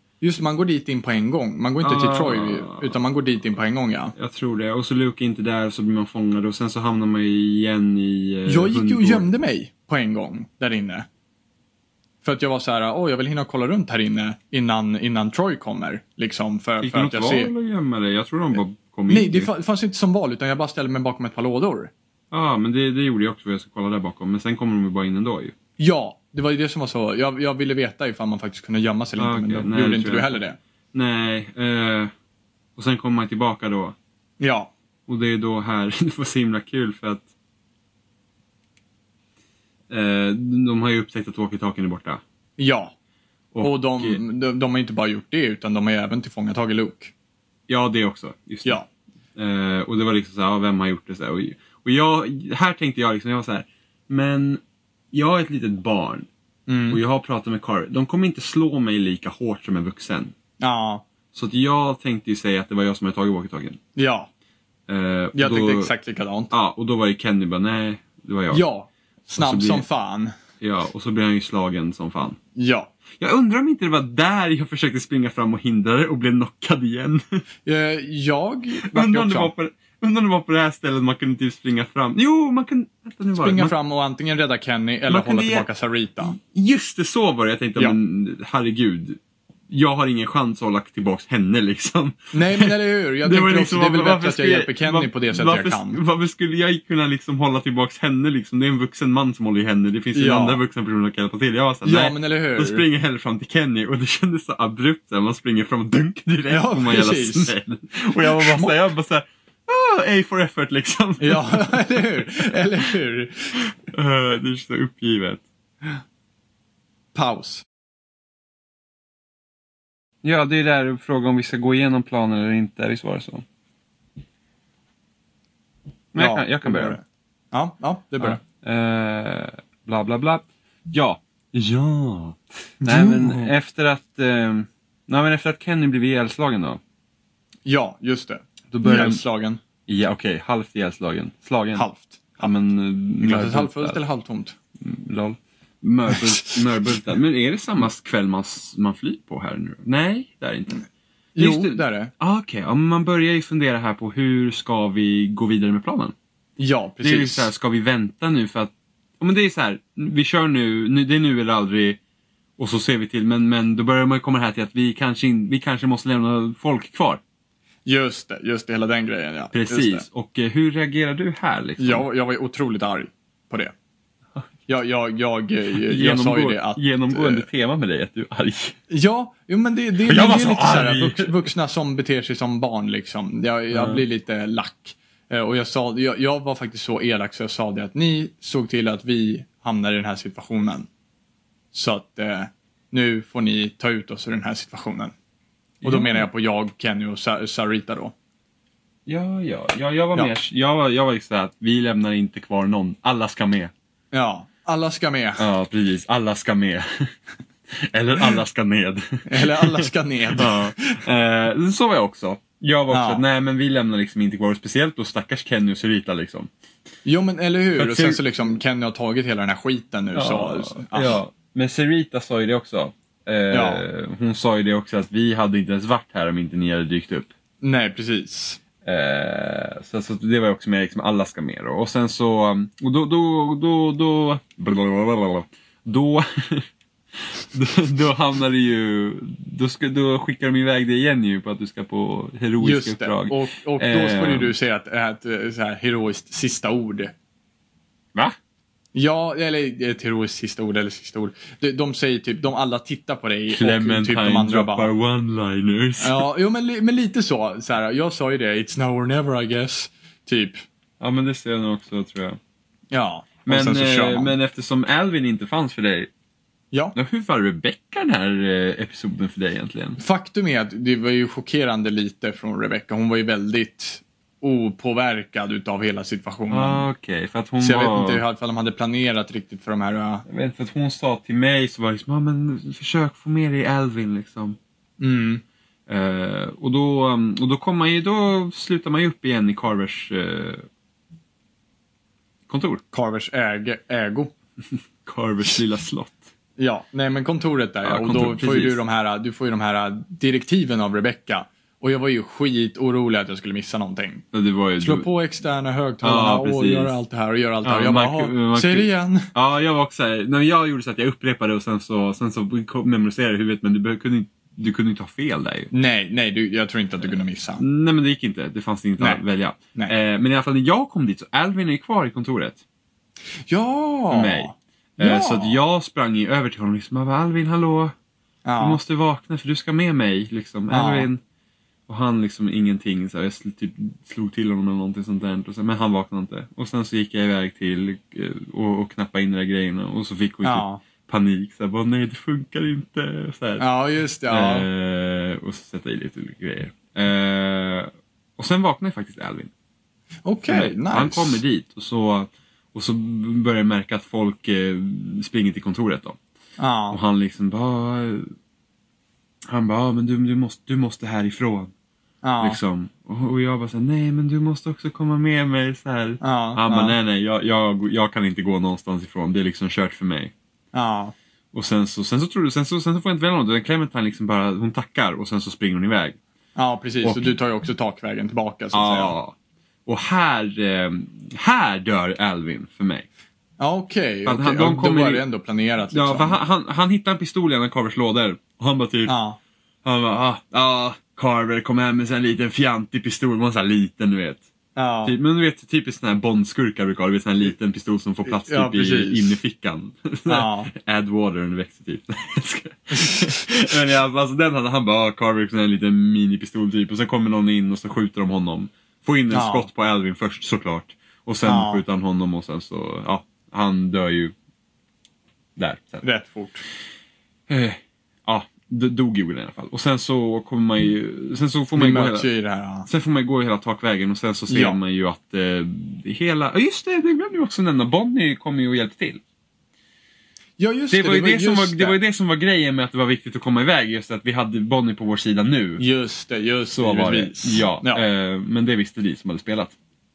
Just man går dit in på en gång. Man går inte Ah. till Troy, utan man går dit in på en gång ja. Jag tror det. Och så Luke är inte där så blir man fångad och sen så hamnar man ju igen i... eh, Jag gick ju och hundgård. gömde mig på en gång där inne. För att jag var så här, åh jag vill hinna kolla runt här inne innan, innan Troy kommer. Liksom för, Fick för man att något jag val ser... att gömma dig? Jag tror de bara kom in. Nej, det i- fa- fanns inte som val utan jag bara ställde mig bakom ett par lådor. Ja, men det, det gjorde jag också för jag skulle kolla där bakom. Men sen kommer de ju bara in ändå ju. Ja, det var ju det som var så. Jag, jag ville veta ifall man faktiskt kunde gömma sig eller Ah, inte, okej. men då Nej, gjorde det inte tror du jag heller det. Nej, eh, och sen kommer man tillbaka då. Ja. Och det är då här, det var så himla kul för att eh, de har ju upptäckt att walkie-talkien är borta. Ja. Och, eh, de, de, de har inte bara gjort det utan de har ju även tillfångatagit Luke. Ja, det också. Just det. Ja. Eh, och det var liksom så här, ja, vem har gjort det? Så här, och, och jag, här tänkte jag liksom, jag var så här, men jag är ett litet barn och Mm. jag har pratat med Carver. De kommer inte slå mig lika hårt som en vuxen. Ja. Så att jag tänkte ju säga att det var jag som hade tagit walkie-talkien. Ja. Eh, Jag och tänkte då- exakt likadant. Ja, och då var det Kenny bara, nej, det var jag. Ja, Och så snabb blir- som fan. Ja, och så blev han ju slagen som fan. Ja. Jag undrar om inte det var där jag försökte springa fram och hindra det och blev knockad igen. Eh, Jag vart ju undrar, om det var också. på, undrar om det var på det här stället man kunde typ springa fram. Jo, man kunde... Vänta, nu var det. Springa man, fram och antingen rädda Kenny eller Man kunde hålla ge- tillbaka Sarita. Just det, så var det. Jag tänkte, Ja. men herregud. Jag har ingen chans att hålla tillbaks henne liksom. Nej men eller hur, jag tänker också det är väl varför bättre att jag skulle hjälper Kenny var- på det sättet varför, jag kan. Varför skulle jag kunna liksom hålla tillbaks henne liksom? Det är en vuxen man som håller i henne. Det finns ju Ja. andra vuxna personer som kan hjälpa till. Jag var såhär, Ja nej. men eller Då hur. springer jag hellre fram till Kenny och det kändes så abrupt såhär, man springer fram och dunk direkt Ja, på någon jävla precis. smäll. Och jag var bara såhär, jag var bara såhär, ah, A for effort liksom. Ja, eller hur. Eller hur. Eh, det är så uppgivet. Paus. Ja, det är där frågan om vi ska gå igenom planen eller inte, visst var det så? Men jag, Ja, kan, jag kan det börja. börjar. Ja, ja, det börjar. Eh, bla bla bla. Ja. Ja. Nej men efter att, eh, nej, men efter att Kenny blev ihjälslagen då. Ja, just det. Då började, Ihjälslagen. Ja, okej. Halvt ihjälslagen. Slagen. Halvt. Ja, men... eh, Glaset halvfullt mörbultad. eller halvtomt? Lol. Mörbult, mörbultad. Men är det samma kväll man, s- man flyr på här nu? Nej, det är det inte. Jo, det är det. Ah, Okej, ja, men man börjar ju fundera här på hur ska vi gå vidare med planen? Ja, Det är ju precis. så här, ska vi vänta nu för att... Ja, men det är så här, vi kör nu, nu, det är nu eller aldrig. Och så ser vi till, men, men då börjar man komma här till att vi kanske, in, vi kanske måste lämna folk kvar. Just det, just det, hela den grejen ja. Just det. Precis, och eh, hur reagerar du här liksom? Jag, jag var ju otroligt arg på det. Jag, jag, jag, jag, jag sa ju Genomgå- det att... genomgående eh, tema med dig, att du är arg. Ja, jo, men det, det, det, Jag var är så lite såhär arg. vux, vuxna som beter sig som barn liksom. Jag, jag Ja. blir lite lack. Eh, Och jag, sa, jag, jag var faktiskt så elak så jag sa det att ni såg till att vi hamnar i den här situationen. Så att eh, nu får ni ta ut oss ur den här situationen. Och då Ja. menar jag på jag, Kenny och Sa- Sarita då. Ja, ja, ja, jag var Ja. mer, jag var, jag var liksom såhär att vi lämnar inte kvar någon. Alla ska med. Ja, alla ska med. Ja, precis. Alla ska med. Eller alla ska ned. Eller alla ska ned. ja. eh, så var jag också. Jag var också Ja. att, nej men vi lämnar liksom inte kvar, speciellt då stackars Kenny och Sarita liksom. Jo men eller hur? För Och sen till- så liksom Kenny har tagit hela den här skiten nu så... Ah, ja. Men Sarita sa ju det också. Eh, Ja. Hon sa ju det också att vi hade inte ens varit här om inte ni hade dykt upp. Nej precis. Eh, så, så det var ju också med, liksom, alla ska med då. Och sen så, um, och då, då, då, då, blablabla. då, då, då hamnar det ju, då, ska, då skickar de iväg dig igen ju på att du ska på heroiska Just det. uppdrag. Och, och då Eh. skulle du säga att det är ett eh, så här, heroiskt sista ord. Va? Ja, eller eh, ett heroiskt sista ord eller sista ord. De, de säger typ, de alla tittar på dig och typ Clementine de andra droppar bara... one-liners. Ja. Ja, jo, men, li- men lite så. så här, jag sa ju det, it's now or never I guess. Typ. men det ser jag nog också tror jag. Ja. och Men, sen så kör eh, man. men eftersom Alvin inte fanns för dig, Ja. då, hur var Rebecca den här eh, episoden för dig egentligen? Faktum är att det var ju chockerande lite från Rebecca. Hon var ju väldigt opåverkad utav hela situationen. Ah, Okej, för att hon Mm. Så jag var... vet inte hur- ifall de hade planerat riktigt för de här... äh, Jag vet inte, för att hon sa till mig så var det liksom, ah, men försök få med dig Alvin liksom. Mm. Eh, och då, um, och då, kom man ju, då slutar man ju upp igen i Carvers eh, kontor. Carvers äg- ägo. Carvers lilla slott. Ja, nej men kontoret där. Ja, och kontor- då får ju precis. du, de här, du får ju de här äh, direktiven av Rebecca. Och jag var ju skitorolig att jag skulle missa någonting. Ja, Det var ju, Slå på externa högtalarna Ja, och precis. gör allt det här och gör allt det Ja, här. Jag man- bara, man- "Jaha, säg det igen. Ja, jag var också här, när jag gjorde så att jag upprepade och sen så, sen så memoriserade jag i huvudet men du, be- kunde, inte- du kunde inte ha fel där ju. Nej, nej, du, jag tror inte att du kunde missa. Nej men det gick inte, det fanns inget Nej. att välja. Nej. Eh, men i alla fall när jag kom dit så Alvin är ju kvar i kontoret. Ja! mig. Ja. Eh, Så att jag sprang ju över till honom liksom, jag bara, Alvin hallå, Ja. du måste vakna för du ska med mig. Liksom, Ja. Alvin. Och han liksom ingenting, så här, jag sl- typ slog till honom eller någonting sånt där. Och så, men han vaknade inte. Och sen så gick jag iväg till eh, och, och knappade in de där grejerna och så fick hon Ja. typ panik. Så här, bara, nej det funkar inte. Och, så här. ja, just det. Ja. Eh, och så sätta i lite grejer. Eh, och sen vaknade faktiskt Alvin. Okej, nice. eh, Han kommer dit och så, och så börjar jag märka att folk eh, springer till kontoret då. Och Ja. han liksom bara... eh, Han bara, "Ja, men du, du, måste, du måste härifrån. Ja. Liksom. Och, och jag bara såhär, nej men du måste också komma med mig. Så här. Ja, han bara, ja. nej nej jag, jag, jag kan inte gå någonstans ifrån. Det är liksom kört för mig. ja. Och sen så, sen så, tror du, sen så, sen så får jag inte välja något. utan Clementine liksom bara, hon tackar och sen så springer hon iväg. Ja, precis. Och- Och du tar ju också takvägen tillbaka så att säga. Ja. Och här, eh, här dör Alvin för mig. Ja, okej. För att okej. han- de Ja, Då kommer var ju- det ändå planerat liksom. Ja, för han, han, han hittar en pistol i en av Carvers lådor. Och han bara typ, Ja. han bara, ah, ah, Carver kom hem med en liten fjantig pistol. Man så här liten du vet. Ja. Typ, men du vet typiskt sån här Bondskurkar brukar ha. Du vet sån här liten pistol som får plats Ja, typ i precis. innerfickan. Ja. Add water and växer typ. men ja, alltså den hade han bara, ah, Carver kom en liten minipistol typ. Och sen kommer någon in och så skjuter de honom. Får in en Ja. skott på Alvin först såklart. Och sen Ja. skjuter han honom och sen så, ja, han dör ju. Där. Sen. Rätt fort. Eh, Ja, d- dog ju i alla fall. Och sen så kommer man ju, sen så får man Vi ju gå hela... möts ju i det här. ja. Sen får man gå hela takvägen och sen så ser Ja. man ju att eh, hela... Ja, Just det, det glömde jag också nämna. Bonnie kommer ju och hjälper till. Ja, just Det var ju det som just var, det var ju det som var grejen med att det var viktigt att komma iväg. Just att vi hade Bonnie på vår sida nu. Just det, just Så var det. givetvis. Ja, Ja. Eh, men det visste vi som hade spelat.